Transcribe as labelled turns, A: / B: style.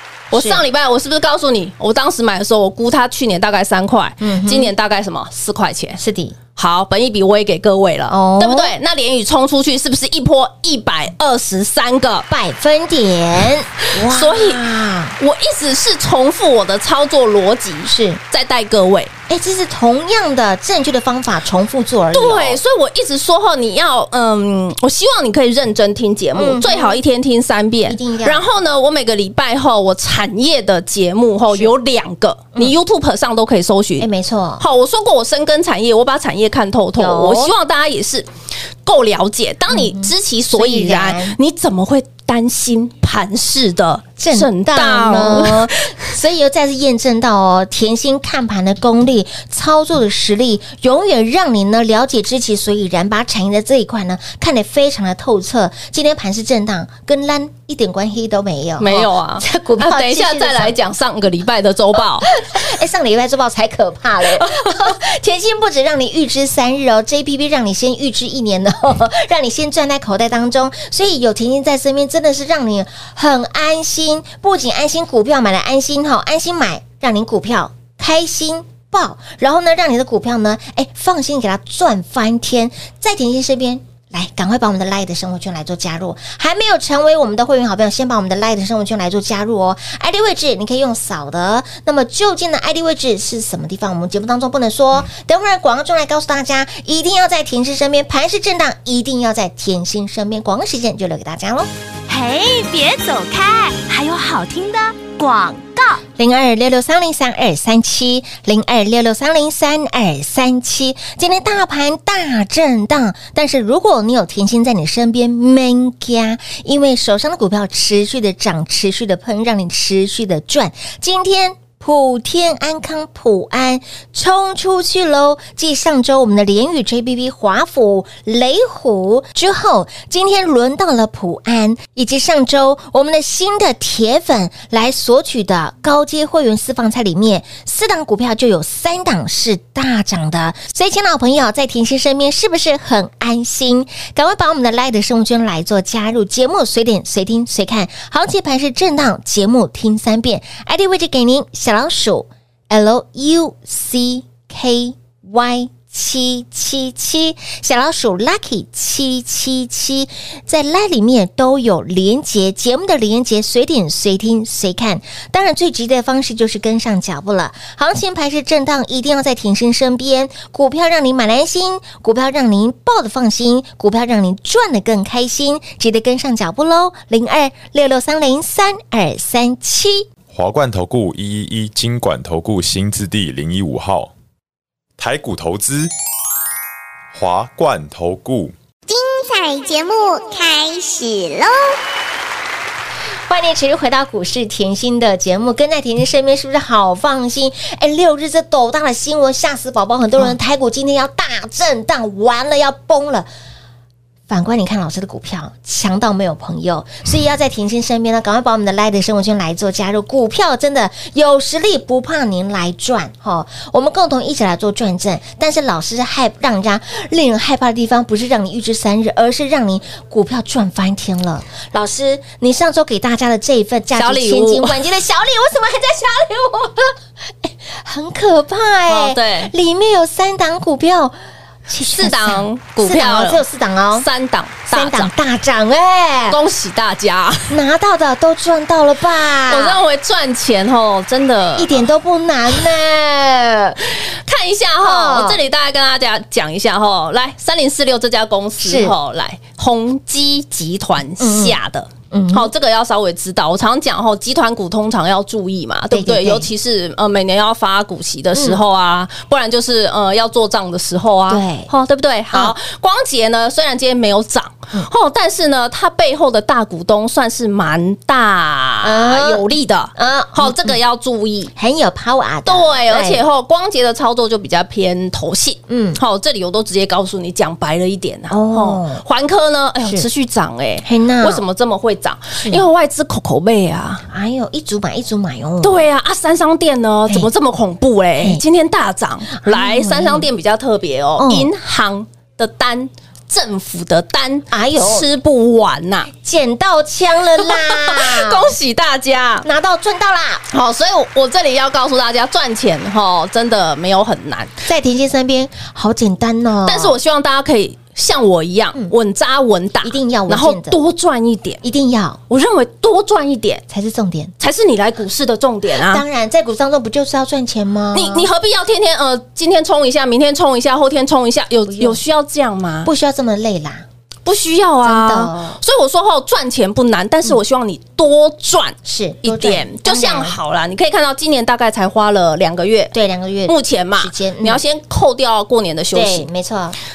A: 我
B: 是
A: 上礼拜我是不是告诉你，我当时买的时候，我估它去年大概三块，
B: 嗯哼
A: 今年大概什么四块钱？
B: 是的，
A: 好，本一笔我也给各位了，
B: 哦
A: 对不对？那联宇冲出去是不是一波一百二十三个？
B: 百分点，哇
A: 所以我一直是重复我的操作逻辑，
B: 是
A: 在带各位。
B: 哎，这是同样的正确的方法，重复做而已哦。
A: 对，所以我一直说后你要，嗯，我希望你可以认真听节目，
B: 嗯
A: 最好一天听三遍。
B: 一定要
A: 然后呢，我每个礼拜后我产业的节目后有两个，你 YouTube 上都可以搜寻
B: 嗯哎，。没错，
A: 好，我说过我深耕产业，我把产业看透透。
B: 有嗯
A: 我希望大家也是够了解，当你知其所以然，
B: 所以然
A: 你怎么会担心盘市的
B: 震荡呢？ 所以又再次验证到哦，甜心看盘的功力、操作的实力，永远让你呢了解知其所以然，把产业的这一块呢看得非常的透彻。今天盘是震荡，跟烂一点关系都没有，
A: 没有 啊
B: 哦，这股票、
A: 啊等一下再来。讲上个礼拜的周 报。
B: 哎，上礼拜周报才可怕嘞！甜心不止让你预支三日哦，JPP 让你先预支一年哦， 让你先赚在口袋当中。所以有甜心在身边，真的是让你很安心，不仅安心股票买了安心哈、安心买，让您股票开心。爆，然后呢，让你的股票呢，哎，放心给它赚翻天。在甜心身边，来，赶快把我们的 Light 生活圈来做加入。还没有成为我们的会员好朋友，先把我们的 Light 生活圈来做加入哦。ID 位置你可以用扫的。那么究竟的 ID 位置是什么地方？我们节目当中不能说哦。等会儿广告中来告诉大家，一定要在甜心身边，盘势震荡一定要在甜心身边。广告时间就留给大家喽。
C: 嘿，别走开，还有好听的广告。
B: 零二六六三零三二三七，零二六六三零三二三七。今天大盘大震荡，但是如果你有甜心在你身边，man 家，因为手上的股票持续的涨，持续的喷，让你持续的赚。今天。普天安康普安冲出去喽！继上周我们的联宇 JBB 华府雷虎之后，今天轮到了普安，以及上周我们的新的铁粉来索取的高阶会员私房菜里面，四档股票就有三档是大涨的，所以，亲老朋友在甜心身边是不是很安心？赶快把我们的 Light 生物圈来做加入，节目随点随听随看，行情盘是震荡，节目听三遍，ID 位置给您小老鼠 L U C K Y。七七七小老鼠 Lucky 七七七，在 Live 里面都有连接节目的连接，随点随听随看。当然，最直接的方式就是跟上脚步了。行情盘是震荡，一定要在挺身身边。股票让您买的安心，股票让您抱的放心，股票让您赚的更开心。记得跟上脚步喽，零二六六三零三二三七。
D: 华冠投顾一一一金管投顾新字第零一五号，台股投资，华冠投顾。
E: 彩节目开始喽！
B: 欢迎你持续回到股市甜心的节目，跟在甜心身边是不是好放心？哎，六日这斗大的新闻吓死宝宝，很多人台股今天要大震荡，完了要崩了。反观你看老师的股票强到没有朋友，所以要在甜心身边呢，赶快把我们的 Light 生活圈来做加入。股票真的有实力，不怕您来赚哈、哦我们共同一起来做转正。但是老师害让人家令人害怕的地方，不是让你预知三日，而是让你股票赚翻天了。老师，你上周给大家的这一份价
A: 小
B: 值
A: 礼
B: 千金
A: 物
B: 万金的小礼物，怎么还在小礼物？ 哎很可怕哎、
A: 哦对
B: 里面有三档股票，四
A: 四档股
B: 四档
A: 票
B: 哦只有四档哦，
A: 三档大
B: 三档
A: 涨，
B: 大涨哎、
A: 恭喜大家！
B: 拿到的都赚到了吧？
A: 我认为赚钱哦，真的
B: 一点都不难呢、
A: 看一下哈，
B: 哦
A: 我这里大概跟大家讲一下哈，来三零四六这家公司
B: 是
A: 哈，来宏基集团下的。
B: 嗯
A: 嗯，好，这个要稍微知道。我常讲吼，集团股通常要注意嘛，对不对？
B: 对对对
A: 尤其是呃每年要发股息的时候啊，不然就是呃要做账的时候啊，
B: 对
A: 好，对不对？好，光捷呢，虽然今天没有涨，哦，但是呢，它背后的大股东算是蛮大
B: 嗯
A: 有利的，
B: 啊，
A: 好，这个要注意。
B: 很有 power 的，哎
A: 对，而且吼，光洁的操作就比较偏投信。
B: 嗯
A: 好，这里我都直接告诉你，讲白了一点啊。
B: 哦
A: 哦，环科呢，哎呦，
B: 是
A: 持续涨哎
B: 嘿呐，
A: 为什么这么会涨？因为外资口口背啊。
B: 哎呦，一组买一组买哦，
A: 对啊，啊，三商店呢
B: 嘿
A: 怎么这么恐怖嘞
B: 嘿？
A: 今天大涨，来三商店比较特别哦，
B: 嗯
A: 银行的单。政府的单，
B: 哎呦
A: 吃不完呐、
B: 捡到枪了 啦，
A: 恭喜大家！
B: 拿到赚到啦，
A: 啊好，所以我我这里要告诉大家，赚钱哈、哦、真的没有很难，
B: 在甜心身边好简单哦，
A: 但是我希望大家可以像我一样稳扎稳打，
B: 嗯一定要稳
A: 然后
B: 健的
A: 多赚一点。
B: 一定要
A: 我认为多赚一点
B: 才是重点。
A: 才是你来股市的重点啊！
B: 当嗯然，在股市当中不就是要赚钱吗？
A: 你你何必要天天呃，今天冲一下，明天冲一下，后天冲一下，有有需要这样吗？
B: 不需要这么累啦，
A: 不需要
B: 真的
A: 啊！所以我说后赚钱不难，但是我希望你多赚
B: 是
A: 一点，就像。
B: 多赚当然
A: 好啦，你可以看到今年大概才花了两个月，
B: 对，两个月
A: 目前嘛
B: 时间，嗯
A: 你要先扣掉过年的休息
B: 对，，没错，